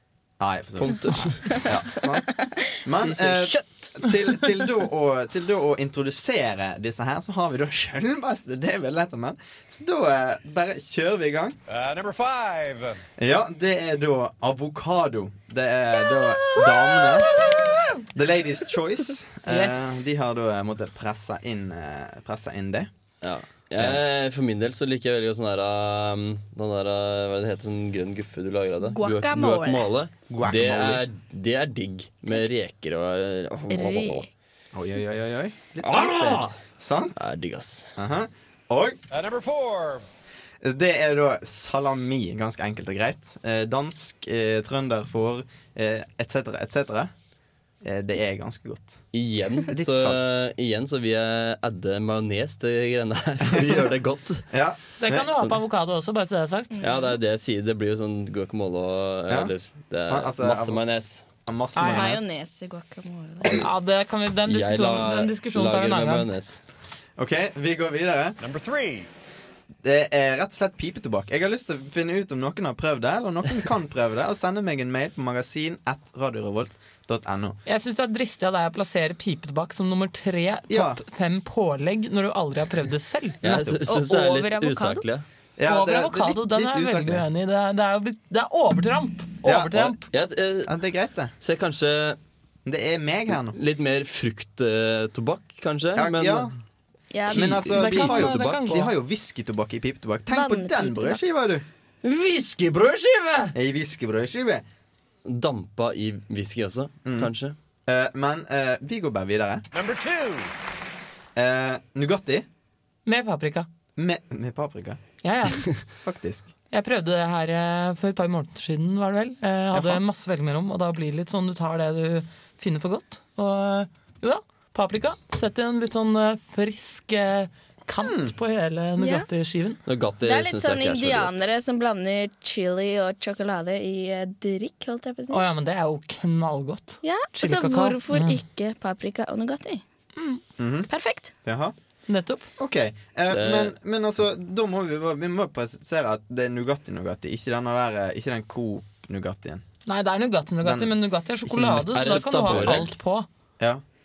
Nei, for så vidt. Punktum. Ja, sant. Men Spiser eh, til, til, da å, til da å introdusere disse her, så har vi da selveste David Letterman. Så da eh, bare kjører vi i gang. Uh, number five. Ja, det er da avokado. Det er da damene. The Ladies Choice. Eh, Yes. de har da eh, måttet presse inn, eh, presse inn det. Ja. Jeg, for min del så liker jeg veldig godt sånn der, um, den der uh, Hva det heter sånn grønn guffe du lager av det? Guac- Guacamole. Guacamole. Guacamole. Det, er, det er digg. Med reker og Re- Oi, oi, oi, oi. Litt Ah! spenstig. Sant? Det er digg, ass. Aha. Og Uh, number four. Det er da salami, ganske enkelt og greit. Eh, dansk, eh, trønder får eh, etc., etc. Eh, det er ganske godt. Igjen Litt så, salt. igjen så vil jeg adde majones til greiene her, for å gjøre det godt. Ja. Det kan du ha på avokado også, bare så det er sagt. Ja, det er det jeg sier. Det blir jo sånn guacamole og Ja. Eller det er Sant, altså, av- masse majones. Masse majones. Majones i guacamole. Ja, det kan vi, den Jeg diskusjonen, la- den diskusjonen tar vi en lager med annen gang. majones. OK, vi går videre. Number three. Det er rett og slett pipetobakk. Jeg har lyst til å finne ut om noen har prøvd det, eller noen kan prøve det, og sende meg en mail på magasin.radiorevolt.no. Jeg syns det er dristig av deg å plassere pipetobakk som nummer tre Ja. topp fem pålegg når du aldri har prøvd det selv. Jeg sy- syns det er litt usaklig. Ja, det- Over det er avokado, litt- den litt er jeg usagt, veldig det. uenig i. Det er, det er, jo blitt, det er overtramp! Overtramp. Ja, det er greit, det. Ser kanskje Det er meg her nå. Litt mer frukttobakk, kanskje. Ja, men ja. Men altså, de, har jo, de har jo whiskytobakk i pipetobakk. Tenk på den Vannpipetobakk. brødskiva, du! Whiskybrødskive! Ei whiskybrødskive. Dampa i whisky også, kanskje. Eh, men eh, vi går bare videre. Number two. Eh, Nugatti Med paprika. med, med paprika. Ja, ja. Faktisk. Jeg prøvde det her eh, for et par måneder siden, var det vel. Eh, Jeg hadde Jaha. masse velg mellom, og da blir det litt sånn du tar det du finner for godt. Og eh, jo da, paprika. Sett i en litt sånn eh, frisk eh, Mm. kant på hele Ja. Nugatti-skiven. Nugatti Det er litt sånn indianere som blander chili og sjokolade i eh, drikk, holdt jeg på å si. Å ja, men det er jo knallgodt. Ja, Så Chili-kakao. hvorfor Mm. ikke paprika og Nugatti? Perfekt. Jaha. Nettopp. OK. eh, men, men altså, da må vi, bare- vi må presisere at det er Nugatti-Nugatti, ikke, denne der, eh, ikke den Coop-Nugattien. Nei, det er Nugatti-Nugatti, Den- men Nugatti er sjokolade, Ikke- Er så da det kan du ha stabburet? alt på. Ja.